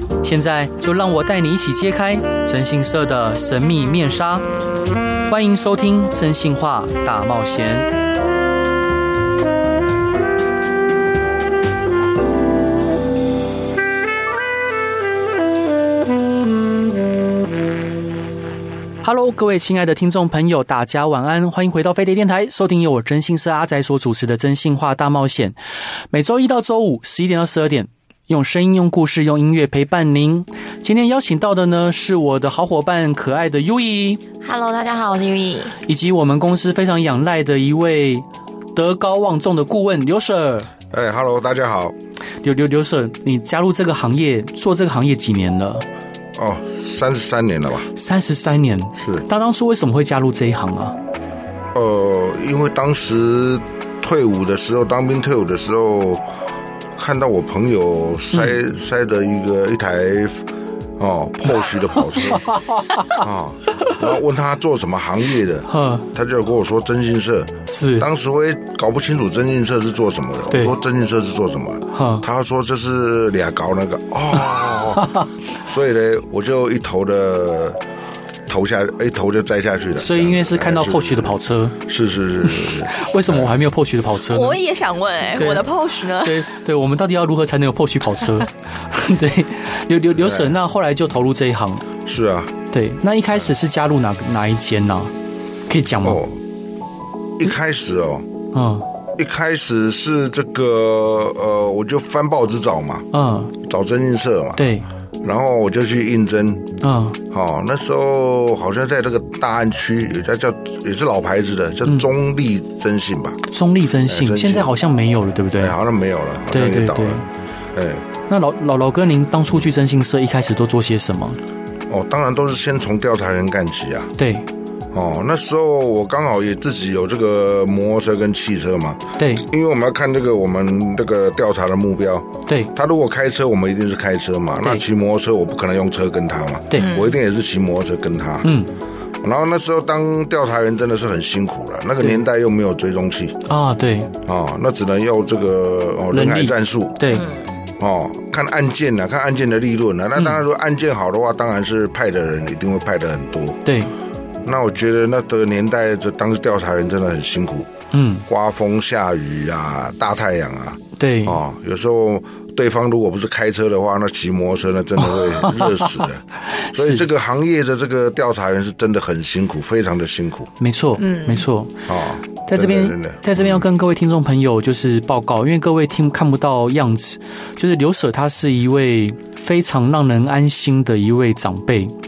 现在就让我带你一起揭开真心社的神秘面纱，欢迎收听《真心话大冒险》。Hello，各位亲爱的听众朋友，大家晚安，欢迎回到飞碟电台，收听由我真心社阿仔所主持的《真心话大冒险》，每周一到周五十一点到十二点。用声音、用故事、用音乐陪伴您。今天邀请到的呢，是我的好伙伴可爱的 U E， Hello，大家好，我是 U E。以及我们公司非常仰赖的一位德高望重的顾问刘 Sir。哎，Hello，大家好。刘刘刘 Sir，你加入这个行业，做这个行业几年了？哦，三十三年了吧？三十三年。是。当当初为什么会加入这一行啊？呃，因为当时退伍的时候，当兵退伍的时候，看到我朋友塞、塞的一个一台哦 POS 的跑车啊、然后问他做什么行业的，呵，他就跟我说征信社。是，当时我也搞不清楚征信社是做什么的，对我说征信社是做什么的？呵，他说这是俩搞那个 哦，所以呢，我就一头的投下，一头就栽下去了。所以因为是看到 Porsche 的跑车，是是是是是，为什么我还没有 Porsche 的跑车呢我？也想问、哎，嗯对我的 POS 呢？对对，我们到底要如何才能有 Porsche 跑车？ 对，刘刘刘 Sir，那后来就投入这一行。是啊，对，那一开始是加入哪哪一间呢、可以讲吗？哦，一开始哦，嗯一开始是这个呃，我就翻报纸找嘛，嗯，找征信社嘛，对，然后我就去应征。嗯哦，那时候好像在这个大安区有一家叫也是老牌子的，嗯叫中立征信吧，中立征哎信征信现在好像没有了，对不对哎，？好像没有了，好像对也对倒对了，。哎。那老老老哥，您当初去征信社一开始都做些什么？哦，当然都是先从调查员干起啊。对哦，那时候我刚好也自己有这个摩托车跟汽车嘛，对因为我们要看这个我们这个调查的目标。对他如果开车，我们一定是开车嘛。那骑摩托车，我不可能用车跟他嘛，对，我一定也是骑摩托车跟他。嗯然后那时候当调查员真的是很辛苦了，那个年代又没有追踪器啊，对哦，那只能用这个哦人力人海战术对哦，看案件啊，看案件的利润啊。那当然，嗯如果案件好的话，当然是派的人一定会派的很多。对，那我觉得那个年代，这当时调查员真的很辛苦，嗯刮风下雨啊，大太阳啊，对哦，有时候对方如果不是开车的话，那骑摩托车那真的会热 死的。所以这个行业的这个调查员是真的很辛苦，非常的辛苦没错，没错。哦。在这边真的，在这边要跟各位听众朋友就是报告，因为各位听看不到样子，就是刘舍他是一位非常让人安心的一位长辈，